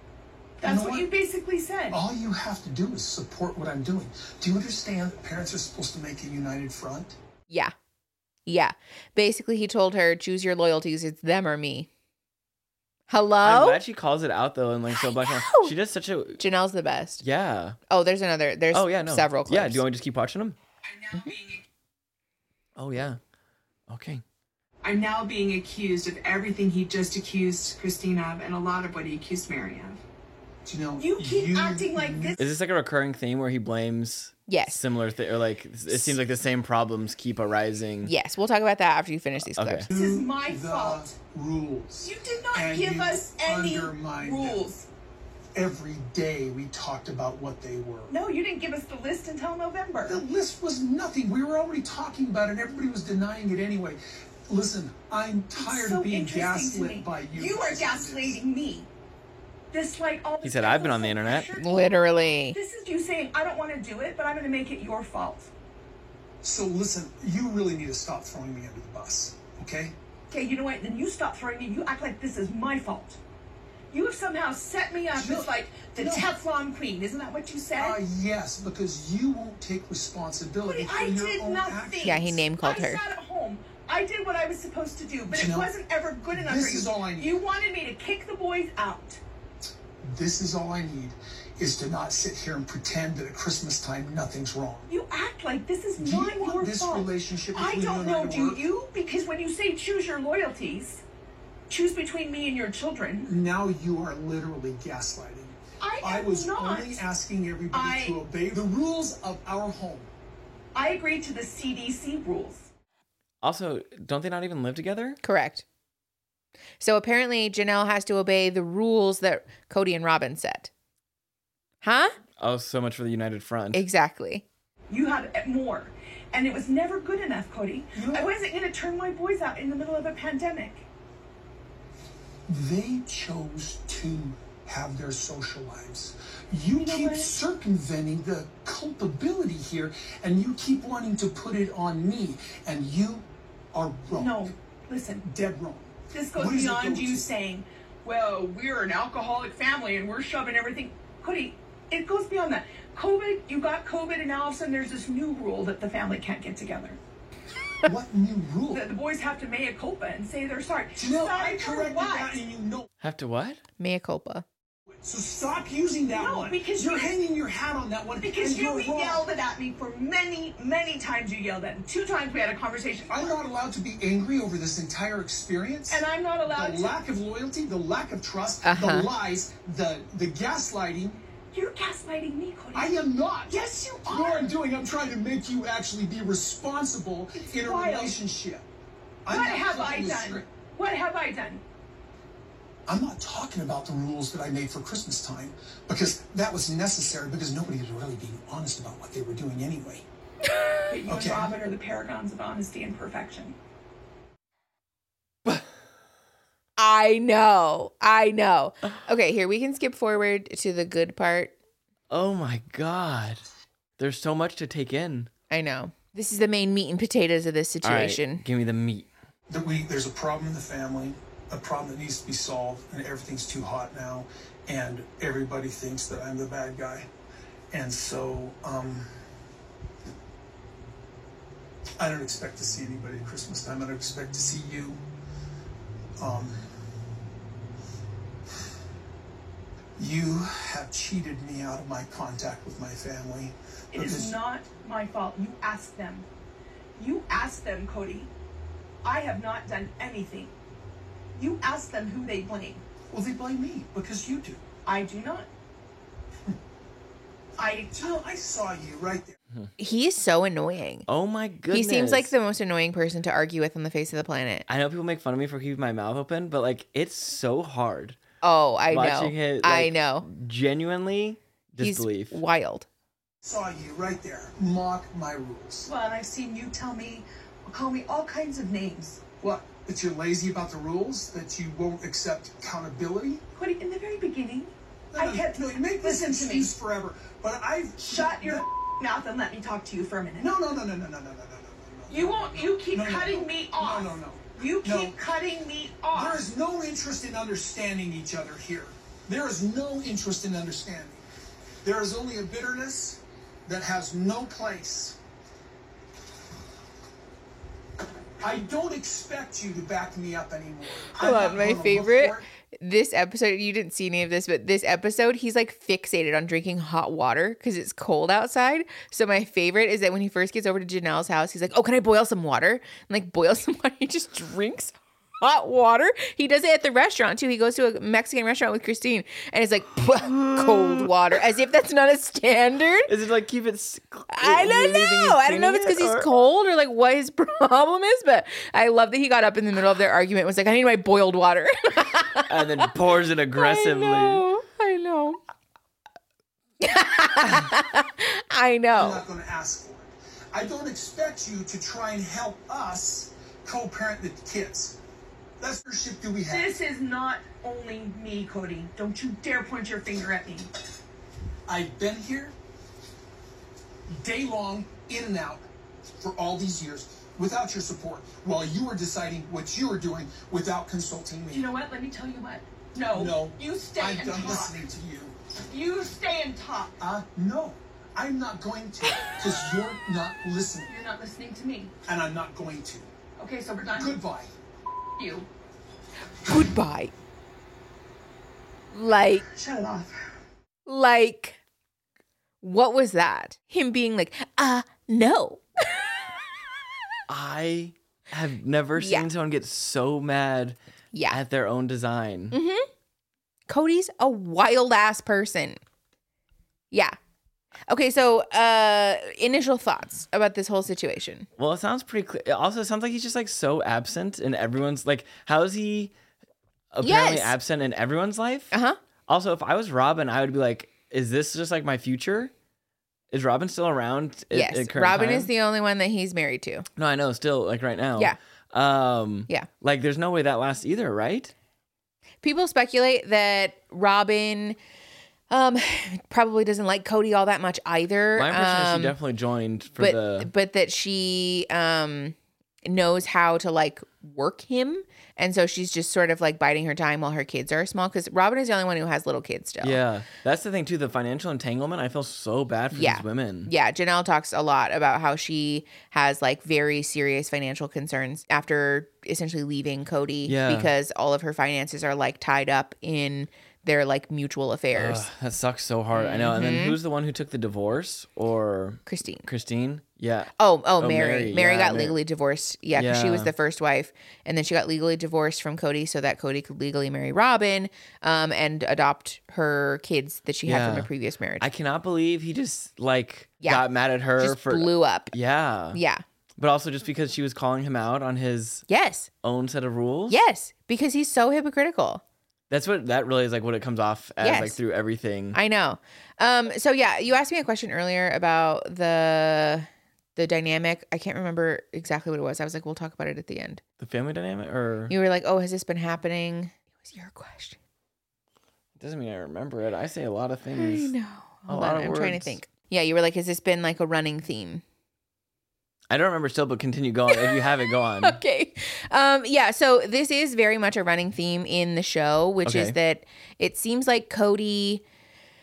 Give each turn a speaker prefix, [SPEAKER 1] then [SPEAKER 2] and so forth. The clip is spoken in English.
[SPEAKER 1] That's
[SPEAKER 2] know
[SPEAKER 1] what,
[SPEAKER 2] what? Oh.
[SPEAKER 1] you basically said.
[SPEAKER 2] All you have to do is support what I'm doing. Do you understand that parents are supposed to make a united front?
[SPEAKER 3] Yeah. Yeah. Basically, he told her, "Choose your loyalties. It's them or me."
[SPEAKER 4] I'm
[SPEAKER 3] Hello.
[SPEAKER 4] glad she calls it out though, and like so black. and-
[SPEAKER 3] know.
[SPEAKER 4] She does such a
[SPEAKER 3] Janelle's the best.
[SPEAKER 4] yeah.
[SPEAKER 3] Oh, there's another. There's
[SPEAKER 4] Oh yeah, no.
[SPEAKER 3] several clips.
[SPEAKER 4] Yeah. Do you want me to just keep watching them?
[SPEAKER 1] I'm now being
[SPEAKER 4] Oh yeah. Okay.
[SPEAKER 1] I'm now being accused of everything he just accused Christine of and a lot of what he accused Mary of.
[SPEAKER 2] Janelle,
[SPEAKER 1] You keep acting like this.
[SPEAKER 4] Is this like a recurring theme where he blames
[SPEAKER 3] Yes.
[SPEAKER 4] similar thing or like it seems like the same problems keep arising?
[SPEAKER 3] Yes, we'll talk about that after you finish these
[SPEAKER 4] Okay.
[SPEAKER 3] clips.
[SPEAKER 1] This is my
[SPEAKER 2] the
[SPEAKER 1] fault.
[SPEAKER 2] rules.
[SPEAKER 1] You did not
[SPEAKER 2] And
[SPEAKER 1] give
[SPEAKER 2] you
[SPEAKER 1] us any
[SPEAKER 2] undermined them.
[SPEAKER 1] rules.
[SPEAKER 2] Every day we talked about what they were.
[SPEAKER 1] No, you didn't give us the list until November.
[SPEAKER 2] The list was nothing. We were already talking about it, and everybody was denying it anyway. Listen, I'm tired
[SPEAKER 1] so
[SPEAKER 2] of being
[SPEAKER 1] interesting to me.
[SPEAKER 2] gaslit by you.
[SPEAKER 1] You are
[SPEAKER 2] guys.
[SPEAKER 1] gaslighting me. This like all.
[SPEAKER 4] He said, "I've been on the internet."
[SPEAKER 3] Literally.
[SPEAKER 1] This is you saying I don't want to do it, but I'm going to make it your fault.
[SPEAKER 2] So listen, you really need to stop throwing me under the bus, okay?
[SPEAKER 1] Okay, you know what? Then you stop throwing me. You act like this is my fault. You have somehow set me up
[SPEAKER 2] No,
[SPEAKER 1] as like the
[SPEAKER 2] no.
[SPEAKER 1] Teflon queen. Isn't that what you said?
[SPEAKER 2] Uh, yes, because you won't take responsibility
[SPEAKER 1] But
[SPEAKER 2] for
[SPEAKER 1] I
[SPEAKER 2] your
[SPEAKER 1] did
[SPEAKER 2] own
[SPEAKER 1] nothing.
[SPEAKER 2] actions.
[SPEAKER 3] Yeah, he name called
[SPEAKER 1] I
[SPEAKER 3] her.
[SPEAKER 1] sat at home. I did what I was supposed to do, but it
[SPEAKER 2] Janelle,
[SPEAKER 1] wasn't ever good enough
[SPEAKER 2] this
[SPEAKER 1] for you.
[SPEAKER 2] is all I need.
[SPEAKER 1] You wanted me to kick the boys out.
[SPEAKER 2] This is all I need is to not sit here and pretend that at Christmas time nothing's wrong.
[SPEAKER 1] You act like this is
[SPEAKER 2] Do you
[SPEAKER 1] not
[SPEAKER 2] want
[SPEAKER 1] your
[SPEAKER 2] this
[SPEAKER 1] fault.
[SPEAKER 2] relationship
[SPEAKER 1] I
[SPEAKER 2] between
[SPEAKER 1] don't
[SPEAKER 2] you and I
[SPEAKER 1] know,
[SPEAKER 2] to
[SPEAKER 1] do
[SPEAKER 2] work?
[SPEAKER 1] you? Because when you say choose your loyalties, choose between me and your children.
[SPEAKER 2] Now you are literally gaslighting.
[SPEAKER 1] I am
[SPEAKER 2] was
[SPEAKER 1] not.
[SPEAKER 2] only asking everybody
[SPEAKER 1] I-
[SPEAKER 2] to obey the rules of our home.
[SPEAKER 1] I agreed to the CDC rules.
[SPEAKER 4] Also, don't they not even live together?
[SPEAKER 3] Correct. So apparently Janelle has to obey the rules that Cody and Robin set. Huh?
[SPEAKER 4] Oh, so much for the United Front.
[SPEAKER 3] Exactly.
[SPEAKER 1] You had more, and it was never good enough, Cody.
[SPEAKER 2] You-
[SPEAKER 1] I wasn't going to turn my boys out in the middle of a pandemic.
[SPEAKER 2] They chose to have their social lives. You,
[SPEAKER 1] know
[SPEAKER 2] keep
[SPEAKER 1] what?
[SPEAKER 2] circumventing the culpability here, and you keep wanting to put it on me, and you are wrong.
[SPEAKER 1] No, listen.
[SPEAKER 2] Dead wrong.
[SPEAKER 1] This goes
[SPEAKER 2] What does it
[SPEAKER 1] beyond
[SPEAKER 2] go
[SPEAKER 1] you
[SPEAKER 2] to?
[SPEAKER 1] saying, well, we're an alcoholic family and we're shoving everything. Cody, it goes beyond that. COVID, you got COVID, and now all of a sudden there's this new rule that the family can't get together.
[SPEAKER 2] What new rule?
[SPEAKER 1] That the boys have to mea culpa and say they're sorry.
[SPEAKER 2] Janelle,
[SPEAKER 1] sorry
[SPEAKER 2] I
[SPEAKER 1] for
[SPEAKER 2] corrected
[SPEAKER 1] what?
[SPEAKER 2] that, and you know.
[SPEAKER 4] Have to what?
[SPEAKER 3] Mea culpa.
[SPEAKER 2] So stop using that
[SPEAKER 1] No,
[SPEAKER 2] one.
[SPEAKER 1] because
[SPEAKER 2] you're
[SPEAKER 1] you-
[SPEAKER 2] hanging your hat on that one.
[SPEAKER 1] Because
[SPEAKER 2] and
[SPEAKER 1] you
[SPEAKER 2] are wrong.
[SPEAKER 1] yelled it at me for many, many times. You yelled at me. Two times we had a conversation.
[SPEAKER 2] I'm not allowed to be angry over this entire experience.
[SPEAKER 1] and I'm not allowed
[SPEAKER 2] the
[SPEAKER 1] to.
[SPEAKER 2] lack of loyalty, the lack of trust,
[SPEAKER 3] Uh-huh.
[SPEAKER 2] the lies, the the gaslighting.
[SPEAKER 1] You're gaslighting me, Cody.
[SPEAKER 2] I am not.
[SPEAKER 1] Yes, you
[SPEAKER 2] You know what
[SPEAKER 1] are.
[SPEAKER 2] I'm doing? I'm trying to make you actually be responsible in a
[SPEAKER 1] wild.
[SPEAKER 2] relationship. I'm
[SPEAKER 1] what
[SPEAKER 2] not
[SPEAKER 1] have I
[SPEAKER 2] flipping the
[SPEAKER 1] done?
[SPEAKER 2] script.
[SPEAKER 1] What have I done?
[SPEAKER 2] I'm not talking about the rules that I made for Christmas time because that was necessary because nobody was really being honest about what they were doing anyway.
[SPEAKER 1] But you
[SPEAKER 2] Okay.
[SPEAKER 1] and Robin are the paragons of honesty and perfection.
[SPEAKER 3] I know. I know. Okay, here we can skip forward to the good part.
[SPEAKER 4] Oh my god. There's so much to take in.
[SPEAKER 3] I know. This is the main meat and potatoes of this
[SPEAKER 4] All right,
[SPEAKER 3] situation.
[SPEAKER 4] give me the meat.
[SPEAKER 2] that we there's a problem in the family, a problem that needs to be solved, and everything's too hot now, and everybody thinks that I'm the bad guy, and so um, I don't expect to see anybody at Christmas time. I don't expect to see you. Um, you have cheated me out of my contact with my family.
[SPEAKER 1] It is
[SPEAKER 2] because-
[SPEAKER 1] not my fault. You asked them. You asked them, Cody. I have not done anything. You asked them who they blame.
[SPEAKER 2] Well, they blame me because you do.
[SPEAKER 1] I do not. I
[SPEAKER 2] Jill, I saw you right there.
[SPEAKER 3] He is so annoying.
[SPEAKER 4] Oh my goodness.
[SPEAKER 3] He seems like the most annoying person to argue with on the face of the planet.
[SPEAKER 4] I know people make fun of me for keeping my mouth open, but like it's so hard.
[SPEAKER 3] Oh, I
[SPEAKER 4] Watching
[SPEAKER 3] know.
[SPEAKER 4] it,
[SPEAKER 3] I
[SPEAKER 4] like,
[SPEAKER 3] know.
[SPEAKER 4] Genuinely disbelief.
[SPEAKER 3] He's wild.
[SPEAKER 2] saw you right there mock my rules.
[SPEAKER 1] well, and I've seen you tell me, call me all kinds of names.
[SPEAKER 2] What? That you're lazy about the rules? That you won't accept accountability?
[SPEAKER 1] Cody, in the very beginning,
[SPEAKER 2] No,
[SPEAKER 1] I
[SPEAKER 2] no,
[SPEAKER 1] kept.
[SPEAKER 2] no, you make this
[SPEAKER 1] listen to me.
[SPEAKER 2] excuse forever. But I've
[SPEAKER 1] Shut your
[SPEAKER 2] No,
[SPEAKER 1] mouth and let me talk to you for a minute.
[SPEAKER 2] no, no, no, no, no, no, no, no, no, no.
[SPEAKER 1] You won't. You keep
[SPEAKER 2] No, no,
[SPEAKER 1] cutting
[SPEAKER 2] no.
[SPEAKER 1] me off.
[SPEAKER 2] No, no, no.
[SPEAKER 1] You
[SPEAKER 2] No.
[SPEAKER 1] keep cutting me off.
[SPEAKER 2] There is no interest in understanding each other here. There is no interest in understanding. There is only a bitterness that has no place. I don't expect you to back me up anymore.
[SPEAKER 3] I
[SPEAKER 2] I'm not
[SPEAKER 3] love my
[SPEAKER 2] gonna look
[SPEAKER 3] favorite.
[SPEAKER 2] for it.
[SPEAKER 3] This episode, you didn't see any of this, but this episode, he's like fixated on drinking hot water because it's cold outside. So my favorite is that when he first gets over to Janelle's house, he's like, "Oh, can I boil some water?" And like boil some water, he just drinks hot water. He does it at the restaurant too. He goes to a Mexican restaurant with Christine and it's like cold water, as if that's not a standard.
[SPEAKER 4] Is it like keep it? s- cl-
[SPEAKER 3] I
[SPEAKER 4] do you
[SPEAKER 3] don't
[SPEAKER 4] think he's
[SPEAKER 3] know. I don't know if it's
[SPEAKER 4] cleaning
[SPEAKER 3] because he's
[SPEAKER 4] it, or-
[SPEAKER 3] cold or like what his problem is, but I love that he got up in the middle of their argument and was like, I need my boiled water.
[SPEAKER 4] and then pours it aggressively.
[SPEAKER 3] I know. I know. I
[SPEAKER 2] I'm
[SPEAKER 3] know.
[SPEAKER 2] not going to ask for it. I don't expect you to try and help us co-parent the kids. That's the shit do we have?
[SPEAKER 1] This is not only me, Cody. Don't you dare point your finger at me.
[SPEAKER 2] I've been here day long, in and out, for all these years without your support, while you were deciding what you were doing without consulting me.
[SPEAKER 1] You know what? Let me tell you what. No.
[SPEAKER 2] no,
[SPEAKER 1] You stay
[SPEAKER 2] I'm
[SPEAKER 1] and
[SPEAKER 2] done
[SPEAKER 1] talk.
[SPEAKER 2] listening to you.
[SPEAKER 1] You stay and talk.
[SPEAKER 2] Uh, no, I'm not going to, because you're not listening,
[SPEAKER 1] You're not listening to me.
[SPEAKER 2] and I'm not going to.
[SPEAKER 1] Okay, so we're done.
[SPEAKER 2] Goodbye.
[SPEAKER 1] You.
[SPEAKER 3] Goodbye. Like,
[SPEAKER 1] Shut it off.
[SPEAKER 3] like, what was that? Him being like, uh, no.
[SPEAKER 4] I have never seen
[SPEAKER 3] Yeah.
[SPEAKER 4] someone get so mad
[SPEAKER 3] Yeah. Mm-hmm.
[SPEAKER 4] at their own design.
[SPEAKER 3] Cody's a wild ass person. Yeah. Okay, so uh initial thoughts about this whole situation.
[SPEAKER 4] Well, it sounds pretty clear. It also sounds like he's just like so absent, and everyone's like, how is he apparently
[SPEAKER 3] Yes.
[SPEAKER 4] absent in everyone's life?
[SPEAKER 3] Uh-huh.
[SPEAKER 4] Also, if I was Robin, I would be like, is this just like my future? Is Robin still around? at-
[SPEAKER 3] yes.
[SPEAKER 4] at current
[SPEAKER 3] Robin
[SPEAKER 4] time?
[SPEAKER 3] is the only one that he's married to.
[SPEAKER 4] no, I know, still like right now.
[SPEAKER 3] Yeah.
[SPEAKER 4] Um.
[SPEAKER 3] Yeah.
[SPEAKER 4] Like, there's no way that lasts either, right?
[SPEAKER 3] People speculate that Robin um probably doesn't like Cody all that much either.
[SPEAKER 4] My impression is
[SPEAKER 3] um,
[SPEAKER 4] she definitely joined for
[SPEAKER 3] but
[SPEAKER 4] the
[SPEAKER 3] but that she um knows how to like work him and so she's just sort of like biding her time while her kids are small cuz Robin is the only one who has little kids still.
[SPEAKER 4] Yeah, that's the thing too. The financial entanglement. I feel so bad for
[SPEAKER 3] Yeah.
[SPEAKER 4] these women.
[SPEAKER 3] Yeah, Janelle talks a lot about how she has like very serious financial concerns after essentially leaving Cody
[SPEAKER 4] Yeah.
[SPEAKER 3] because all of her finances are like tied up in their like mutual affairs.
[SPEAKER 4] Ugh, that sucks so hard. I know. And then
[SPEAKER 3] Mm-hmm.
[SPEAKER 4] who's the one who took the divorce or
[SPEAKER 3] Christine.
[SPEAKER 4] Christine? Yeah.
[SPEAKER 3] Oh, oh,
[SPEAKER 4] Oh,
[SPEAKER 3] Mary. Mary,
[SPEAKER 4] Mary. Yeah,
[SPEAKER 3] got
[SPEAKER 4] Mary.
[SPEAKER 3] legally divorced. Yeah, 'cause she was
[SPEAKER 4] Yeah.
[SPEAKER 3] the first wife, and then she got legally divorced from Cody so that Cody could legally marry Robin, um, and adopt her kids that she had from
[SPEAKER 4] Yeah.
[SPEAKER 3] a previous marriage.
[SPEAKER 4] I cannot believe he just like
[SPEAKER 3] Yeah.
[SPEAKER 4] got mad at her
[SPEAKER 3] Just
[SPEAKER 4] for
[SPEAKER 3] blew up.
[SPEAKER 4] yeah.
[SPEAKER 3] Yeah.
[SPEAKER 4] But also just because she was calling him out on his
[SPEAKER 3] Yes.
[SPEAKER 4] own set of rules.
[SPEAKER 3] Yes. Because he's so hypocritical.
[SPEAKER 4] That's what that really is like what it comes off as
[SPEAKER 3] Yes.
[SPEAKER 4] like through everything.
[SPEAKER 3] I know. Um, so yeah, you asked me a question earlier about the the dynamic. I can't remember exactly what it was. I was like, we'll talk about it at the end.
[SPEAKER 4] the family dynamic or
[SPEAKER 3] You were like, oh, has this been happening? It was your question.
[SPEAKER 4] doesn't mean I remember it. I say a lot of
[SPEAKER 3] I
[SPEAKER 4] things.
[SPEAKER 3] know.
[SPEAKER 4] a
[SPEAKER 3] Hold
[SPEAKER 4] lot
[SPEAKER 3] on,
[SPEAKER 4] of
[SPEAKER 3] I'm trying to
[SPEAKER 4] words.
[SPEAKER 3] think. Yeah, you were like, has this been like a running theme?
[SPEAKER 4] I don't remember still, but continue going. If you have it, go on.
[SPEAKER 3] okay. Um, yeah, so this is very much a running theme in the show, which is
[SPEAKER 4] Okay.
[SPEAKER 3] that it seems like Cody